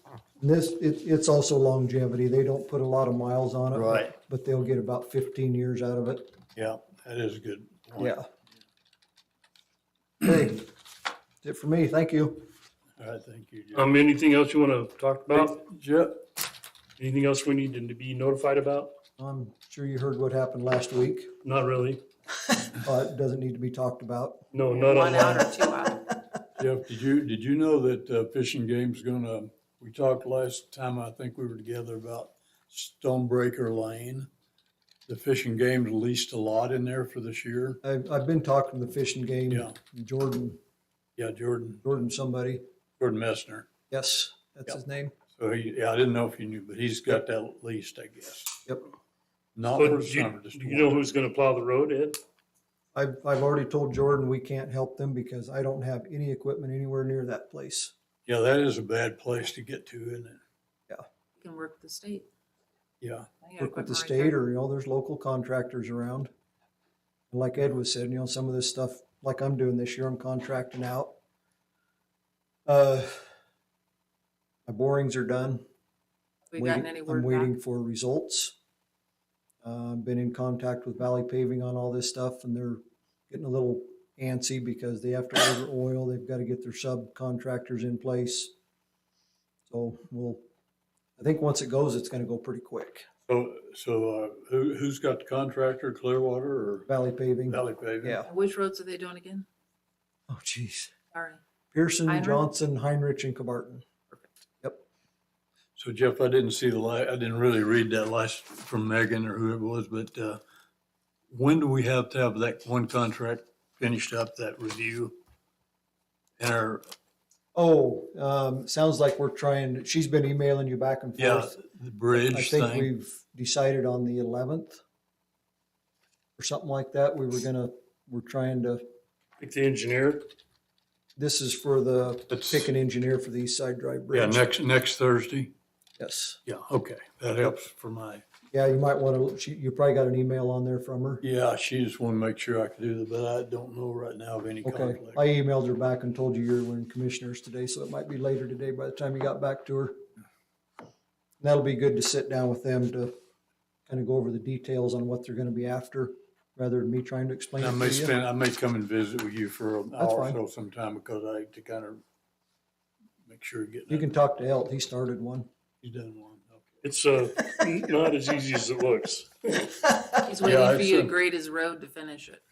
And This, it, it's also longevity. They don't put a lot of miles on it. but- Right. But they'll get about fifteen years out of it. Yeah, that is a good point. Yeah. Hey, that's it for me. Thank you. All right, thank you. Jeff. Um, anything else you want to talk about? Jeff, Anything else we need to be notified about? I'm sure you heard what happened last week. Not really. Uh, it doesn't need to be talked about. No, not One online. out or two out. Jeff, did you, did you know that uh, fishing game's gonna, we talked last time, I think we were together about Stonebreaker Lane. The fishing game leased a lot in there for this year. I've, I've been talking to the fishing game. Yeah. Jordan, Yeah, Jordan, Jordan somebody. Jordan Messner. Yes, that's Yep. his name. So he, yeah, I didn't know if you knew, but he's got that leased, I guess. Yep. Not So for do you, summer, just do you know one. who's going to plow the road, Ed? I've, I've already told Jordan we can't help them because I don't have any equipment anywhere near that place. Yeah, that is a bad place to get to, isn't it? You can work with the state. Yeah, They work with got the equipment right state or, you know, there's local contractors around. And Like Ed was saying, you know, some of this stuff, like I'm doing this year, I'm contracting out. Uh, my borings are done. there. We gotten Waiting- any I'm word waiting back? for results. Uh, I've been in contact with Valley Paving on all this stuff and they're getting a little antsy because they have to order oil. They've got to get their subcontractors in place. So we'll, I think once it goes, it's going to go pretty quick. so, so, uh, who, who's got the contractor, Clearwater or Valley Paving. Valley Paving? Yeah. Which roads are they doing again? Oh, jeez. Sorry. Pearson, Heinrich? Johnson, Heinrich, and Cabarton. So Jeff, I didn't see the la, I didn't really read that last from Megan or who it was, but, uh, when do we have to have that one contract finished up, that review? And our, Oh, um, sounds like we're trying, she's been emailing you back and yeah, forth. the I bridge think thing? we've decided on the eleventh or something like that. We were gonna, we're trying to, Like the engineer? this is for the, It's- pick an engineer for the East Side Drive Yeah, Bridge. next, next Thursday? Yes. Yeah, okay, that helps for my, Yeah, you might wanna, she, you probably got an email on there from her. yeah, she just wanted to make sure I could do that, but I don't know right now of any Okay, conflict. I emailed her back and told you you were in commissioners today, so it might be later today by the time you got back to her. And That'll be good to sit down with them to kind of go over the details on what they're gonna be after, rather than me trying to explain And I it may to you. spend, I may come and visit with you for an That's hour or fine. so sometime because I, to kind of make sure you're You getting, can talk to Elt, he started one. you done one. okay. It's uh, not as easy as it looks. He's Yeah, waiting for it's you a- to grade his road to finish it.